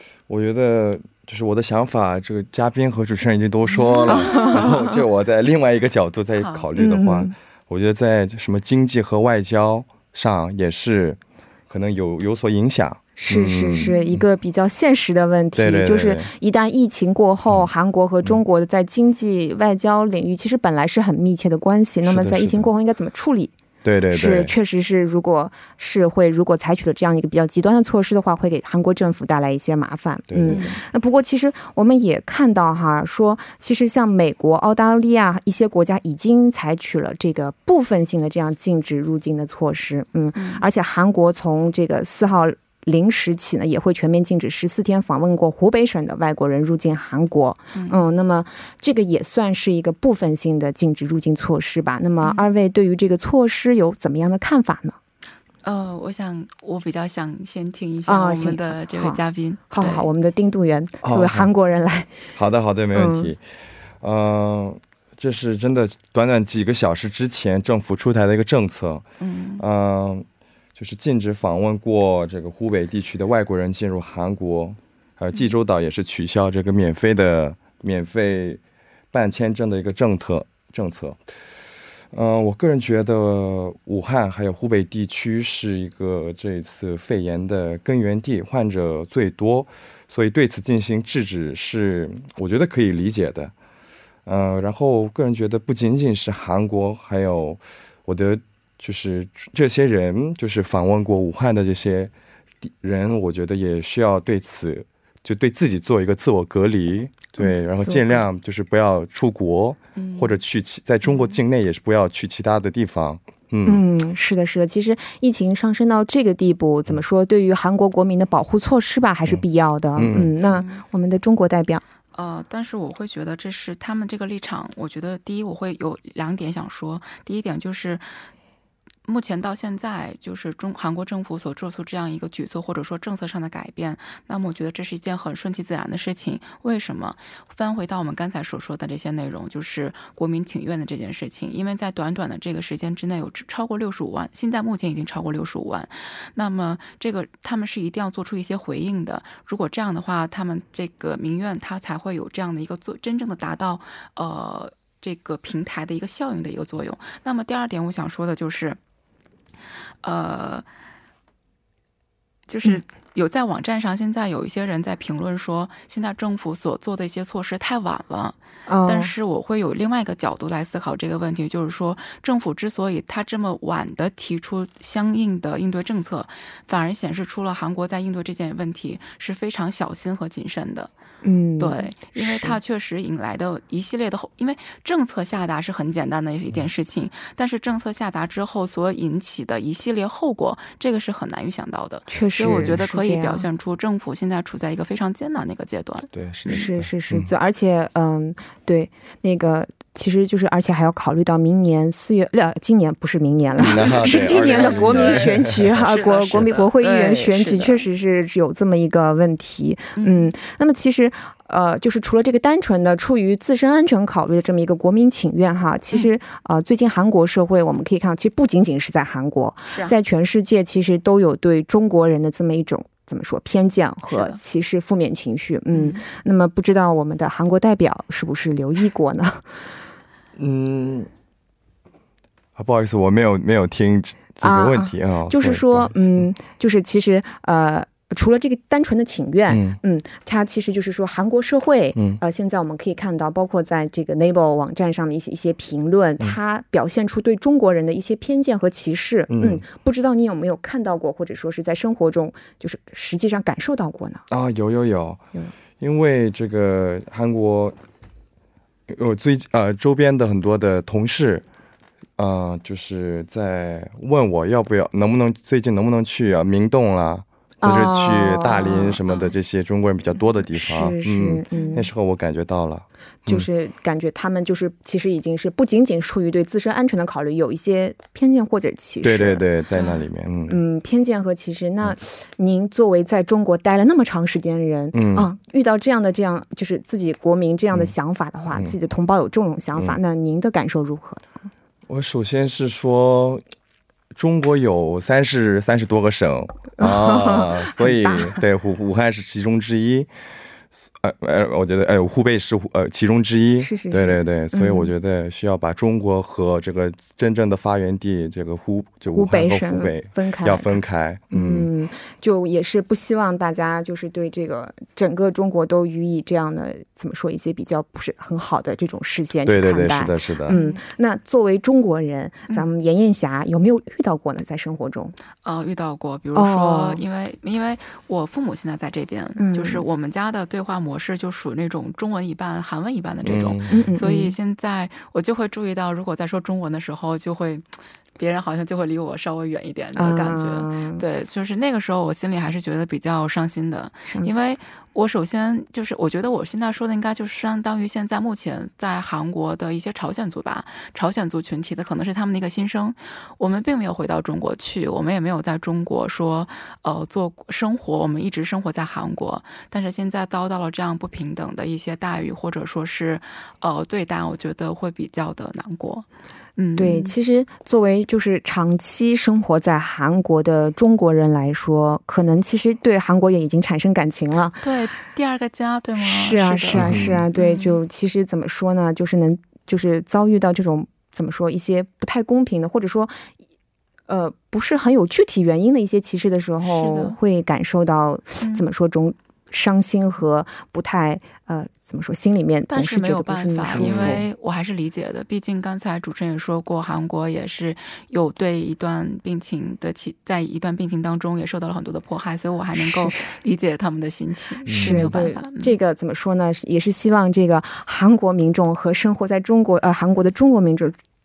我觉得就是我的想法，这个嘉宾和主持人已经都 说了，然后就我在另外一个角度再考虑的话，嗯我觉得在什么经济和外交上也是可能有有所影响。是是嗯是一个比较现实的问题，对对对嗯就是对一旦疫情过后，韩国和中国的在经济外交领域其实本来是很密切的关系。那么是的在疫是情的过后应该怎么处理？对对是对，确实是，如果是会如果采取了这样一个比较极端的措施的话，会给韩国政府带来一些麻烦。对对嗯，对那不过其实我们也看到哈，说其实像美国、澳大利亚一些国家已经采取了这个嗯部分性的这样禁止入境的措施，嗯，而且韩国从这个四号。零时起呢，也会全面禁止十四天访问过湖北省的外国人入境韩国。嗯，那么这个也算是一个部分性的禁止入境措施吧。那么二位对于这个措施有怎么样的看法呢？呃，我想我比较想先听一啊下我行们的这位好嘉宾。好好对好，我们的丁度元好作为好韩国人来，好的，好的，没问题。嗯、这是真的，短短几个小时之前政府出台的一个政策，嗯嗯、就是禁止访问过这个湖北地区的外国人进入韩国，还有济州岛也是取消这个免费的免费办签证的一个政策政策。嗯、我个人觉得武汉还有湖北地区是一个这次肺炎的根源地，患者最多，所以对此进行制止是我觉得可以理解的。嗯、然后个人觉得不仅仅是韩国，还有我的就是这些人，就是访问过武汉的这些地人，我觉得也需要对此就对自己做一个自我隔离，对，嗯然后自我尽隔离量就是不要出国，嗯或者去其在中国境内也是不要去其他的地方。嗯，嗯，是的，是的。其实疫情上升到这个地步，怎么说？对于韩国国民的保护措施吧，还是必要的。嗯，嗯那我们的中国代表，呃，但是我会觉得这是他们这个立场。我觉得第一，我会有两点想说。第一点就是，目前到现在，就是中韩国政府所做出这样一个举措，或者说政策上的改变，那么我觉得这是一件很顺其自然的事情。为什么？翻回到我们刚才所说的这些内容，就是国民请愿的这件事情，因为在短短的这个时间之内，有超过六十五万，现在目前已经超过六十五万，那么这个他们是一定要做出一些回应的。如果这样的话，他们这个民怨它才会有这样的一个做真正的达到呃这个平台的一个效应的一个作用。那么第二点，我想说的就是，呃。就是有在网站上，现在有一些人在评论说，现在政府所做的一些措施太晚了，嗯、但是我会有另外一个角度来思考这个问题，就是说，政府之所以它这么晚的提出相应的应对政策，反而显示出了韩国在应对这件问题是非常小心和谨慎的。嗯，对，因为是它确实引来的一系列的后，因为政策下达是很简单的一嗯件事情，但是政策下达之后所引起的一系列后果，这个是很难预想到的。确实，所以我觉得可是这以样表现出政府现在处在一个非常艰难的一个阶段。对，是的是是是，嗯就而且嗯，对，那个其实就是，而且还要考虑到明年四月，呃，今年不是明年了。然后 对 是今年的2020国民对选举啊，是的国是的国民国会议员对选举是的确实是有这么一个问题。嗯，那么其实呃，就是除了这个单纯的出于自身安全考虑的这么一个国民请愿哈，其实嗯呃，最近韩国社会我们可以看到，其实不仅仅是在韩国，是啊在全世界其实都有对中国人的这么一种。怎么说偏见和是的歧视、负面情绪？嗯，那么不知道我们的韩国代表是不是留意过呢？ 嗯，啊，不好意思，我没有没有听这这啊个问题啊，就是 sorry，说，不好意思，嗯，就是其实呃，除了这个单纯的请愿，嗯它其实就是说韩国社会。嗯呃，现在我们可以看到，包括在这个 Nable 网站上面一些一些评嗯论，它表现出对中国人的一些偏见和歧视。嗯不知道你有没有看到过，或者说是在生活中，就是实际上感受到过呢？啊，有有有有，因为这个韩国，我最呃周边的很多的同事，啊，就是在问我要不要，能不能最近能不能去啊明洞啦，或者去大哦林什么的这些中国人比较多的地方，是嗯是，，嗯那，嗯时候我感觉到了，就是感觉他们就是其实已经是不仅仅出于对自身安全的考虑，有一些偏见或者歧视。对对对，在那里面，嗯嗯，偏见和歧视。那您作为在中国待了那么长时间的人，嗯啊，遇到这样的这样就是自己国民这样的想法的话，嗯自己的同胞有这种想法，嗯那您的感受如何？我首先是说，中国有三十三十多个省啊，所以对武武汉是其中之一。呃呃，我觉得呃湖北是呃其中之一，是是是对对对，所以我觉得需要把中国和这个真正的发源地这个湖就湖武汉北和湖省北分开要分开，嗯，嗯，就也是不希望大家就是对这个整个中国都予以这样的怎么说一些比较不是很好的这种视线去对看待。对对，是的是的，嗯，那作为中国人，嗯咱们严艳霞有没有遇到过呢？在生活中，呃，遇到过，比如哦说，因为、因为我父母现在在这边、嗯就是我们家的对话模式就属于那种中文一半、韩文一半的这种，嗯嗯嗯所以现在我就会注意到，如果在说中文的时候，就会别人好像就会离我稍微远一点的感觉。啊对，就是那个时候，我心里还是觉得比较伤心的，上次因为我首先就是，我觉得我现在说的应该就是相当于现在目前在韩国的一些朝鲜族吧，朝鲜族群体的可能是他们的一个心声。我们并没有回到中国去，我们也没有在中国说呃做生活，我们一直生活在韩国，但是现在遭到了这样不平等的一些待遇，或者说是呃对待，我觉得会比较的难过。嗯，对，其实作为就是长期生活在韩国的中国人来说，可能其实对韩国也已经产生感情了。对，第二个家，对吗？是啊，的是啊，是啊，嗯对，嗯就其实怎么说呢，就是能就是遭遇到这种怎么说一些不太公平的，或者说。呃，不是很有具体原因的一些歧视的时是候的，会感受到嗯怎么说种伤心和不太呃怎么说心里面总但是没觉得有不是办那么法，舒因服。为我还是理解的。毕竟刚才主持人也说过，韩国也是有对一段病情的起，在一段病情当中也受到了很多的迫害，所以我还能够是理解他们的心情。是没有办对法，嗯这个怎么说呢？也是希望这个韩国民众和生活在中国呃韩国的中国民众，